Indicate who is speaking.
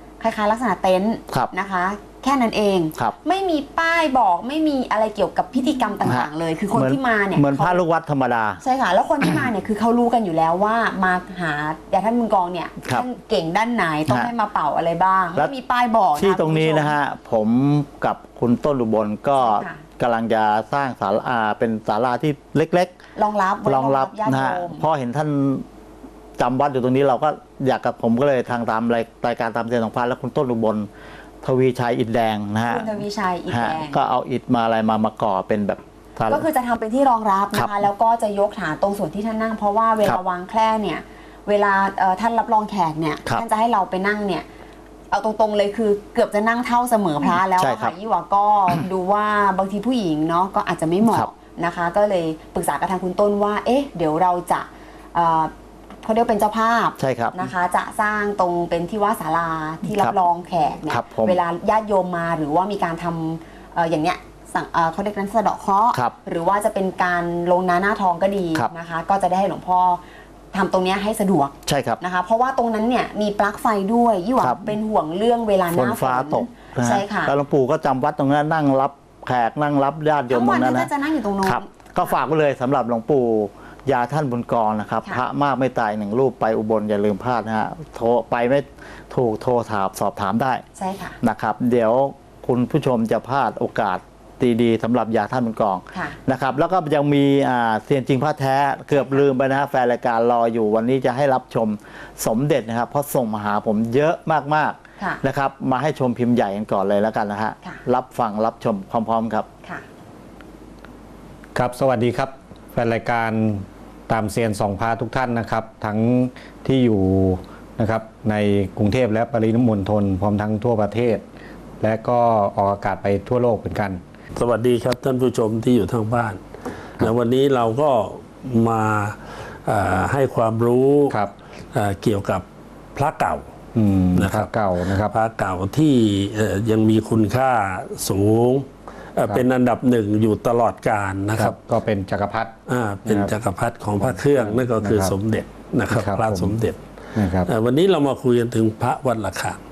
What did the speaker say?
Speaker 1: คล้ายๆ ลักษณะเต็นท์
Speaker 2: ครับ
Speaker 1: นะคะ แค่นั้นเอง
Speaker 2: ครับ
Speaker 1: ไม่มีป้ายบอกไม่มีอะไรเกี่ยวกับพิธีกรรมต่างๆ เลย คือคน
Speaker 2: เหมือน
Speaker 1: ที่มาเนี่ย
Speaker 2: เหมือนพระ
Speaker 1: ขา
Speaker 2: ลูกวัดธรรมดา
Speaker 1: ใช่ค่ะ แล้วคนที่มาเนี่ยคือเขารู้กันอยู่แล้วว่ามาหายาท่านมุนกองเนี่ย
Speaker 2: ครับ
Speaker 1: ท่านเก่งด้านไหนต้อง
Speaker 2: ฮะ
Speaker 1: ให้มาเป่าอะไรบ้าง
Speaker 2: แล้ว
Speaker 1: ไม่มีป้ายบอก
Speaker 2: ที่ตรงนี้
Speaker 1: คุณผู้ชม
Speaker 2: นะฮะ ผมกับคุณต้นอุบลก็
Speaker 1: ใช่ค่ะ
Speaker 2: กำลังจะสร้างศาลาเป็นศาลาที่เล็ก
Speaker 1: รองรับไว้
Speaker 2: ๆรองรับ
Speaker 1: ญาติ
Speaker 2: นะ
Speaker 1: โย
Speaker 2: ฮะ
Speaker 1: ม
Speaker 2: พอเห็นท่านจำวัดอยู่ตรงนี้เราก็อยากกับผมก็เลยทางตามรายรายการตามเสียงของพระและคุณต้นอุบลทวีชัยอินแดงนะฮะ
Speaker 1: คุณทวีชัยอีก
Speaker 2: ฮะ
Speaker 1: แดง
Speaker 2: ก็เอาอิฐมาอะไรมามาก่อเป็นแบบศาลา
Speaker 1: ก็คือจะทำเป็นที่รองรับนะ
Speaker 2: ครั
Speaker 1: คะ
Speaker 2: บ
Speaker 1: แล้วก็จะยกฐานตรงส่วนที่ท่านนั่ง เพราะว่าเว
Speaker 2: ค
Speaker 1: ลา
Speaker 2: รับ
Speaker 1: วางแคร่เนี่ย เวลาเอ่อท่านรับรองแขกเนี่ย
Speaker 2: ครับ
Speaker 1: ท่านจะให้เราไปนั่งเนี่ย เอาตรงๆเลยคือเกือบจะนั่งเท่าเสมอพระแล้ว
Speaker 2: ใช่
Speaker 1: อะ
Speaker 2: ครั
Speaker 1: ค่ะ
Speaker 2: บ
Speaker 1: ยี่หว่าก็ดูว่าบางทีผู้หญิงเนาะก็อาจจะไม่เห
Speaker 2: ครั
Speaker 1: มาะ
Speaker 2: บ
Speaker 1: นะคะ ก็เลยปรึกษากับทางคุณต้นว่า เอ๊ะ เดี๋ยวเราจะเอ่อเขาเรียกเป็นเจ้าภาพ
Speaker 2: ใช่ครับ
Speaker 1: นะคะจะสร้างตรงเป็นที่ว่าศาลาที่รั
Speaker 2: ครับบ
Speaker 1: รองแขกเนี่ย
Speaker 2: ครับผม
Speaker 1: เวลาญาติโยมมาหรือว่ามีการทำเอ่ออย่างเนี้ยสั่งเอ่อเขาเรียกนั้นสะเดาะเคราะห์
Speaker 2: ครับ
Speaker 1: หรือว่าจะเป็นการลงนาหน้าทองก็ดี
Speaker 2: ครับ
Speaker 1: นะคะ ก็จะได้ให้หลวงพ่อ ทำตรงเนี้ยให้สะดวก
Speaker 2: ใช่ครับ
Speaker 1: นะคะ เพราะว่าตรงนั้นเนี่ยมีปลั๊กไฟด้วยยี่หว่า
Speaker 2: ครับ
Speaker 1: เป็นห่วงเรื่องเวลาห
Speaker 2: ฝน
Speaker 1: น้าฝ
Speaker 2: ฟ้านตกนะฮะ
Speaker 1: ใช่ค่ะ
Speaker 2: แล้วหลวงปู่ก็จำวัดตรงนั้นนั่งรับแขกนั่งรับญาติโยม
Speaker 1: ทั้ง
Speaker 2: ตร
Speaker 1: วัน
Speaker 2: งนั้น
Speaker 1: ท่าน
Speaker 2: นะ
Speaker 1: ก็จะนั่งอยู่ตรงโน้น
Speaker 2: ครับ ก็ฝากไว้เลยสำหรับหลวงปู่ยาท่านบุญกรนะครับ
Speaker 1: ค่ะ
Speaker 2: พระมากไม่ตายหนึ่งรูปไปอุบลอย่าลืมพลาดนะฮะโทรไปไม่ถูกโทรถามสอบถามได้
Speaker 1: ใช่ค่ะ
Speaker 2: นะครับ เดี๋ยวคุณผู้ชมจะพลาดโอกาส ดีๆสำหรับยาท่านบุญกอง
Speaker 1: ค่ะ
Speaker 2: นะครับ แล้วก็ยังมีอ่าเซียนจริงพระแท้เกือบลืมไปนะฮะแฟนรายการรออยู่วันนี้จะให้รับชมสมเด็จนะครับ เพราะส่งมาหาผมเยอะมาก
Speaker 1: ค่ะ
Speaker 2: ๆนะครับ มาให้ชมพิมพ์ใหญ่กันก่อนเลยแล้วกันนะฮะ
Speaker 1: ค่ะ
Speaker 2: รับฟังรับชมพร้อมๆครับ
Speaker 1: ค่ะ
Speaker 3: ครับ สวัสดีครับ แฟนรายการตามเซียนสองพาทุกท่านนะครับ ทั้งที่อยู่นะครับในกรุงเทพและปริมณฑลพร้อมทั้งทั่วประเทศ และก็ออกอากาศไปทั่วโลกเหมือนกัน
Speaker 4: สวัสดีครับท่านผู้ชมที่อยู่ทางบ้านนะวันนี้เราก็มาเอ่อให้ความรู้
Speaker 3: ครับ
Speaker 4: เอ่อเกี่ยวกับพระเก่า
Speaker 3: อืม
Speaker 4: นะครับ
Speaker 3: พระเก่านะครับ
Speaker 4: พระเก่าที่เอ่อยังมีคุณค่าสูงเอ่อ
Speaker 3: ครับ
Speaker 4: เป็นอันดับหนึ่งอยู่ตลอดกาลนะ
Speaker 3: ค
Speaker 4: ค
Speaker 3: รั
Speaker 4: รั
Speaker 3: บบก็เป็นจักรพรรดิ
Speaker 4: อ่าเป็น
Speaker 3: นะครับ
Speaker 4: จักรพรรดิของพระเครื่องนั่นก็คือ
Speaker 3: นะครับ
Speaker 4: สมเด็จนะครับ
Speaker 3: ครับ
Speaker 4: พระ
Speaker 3: ผม
Speaker 4: สมเด็จ
Speaker 3: นะครับ
Speaker 4: เอ่อวันนี้เรามาคุยกันถึงพระวัดละคัง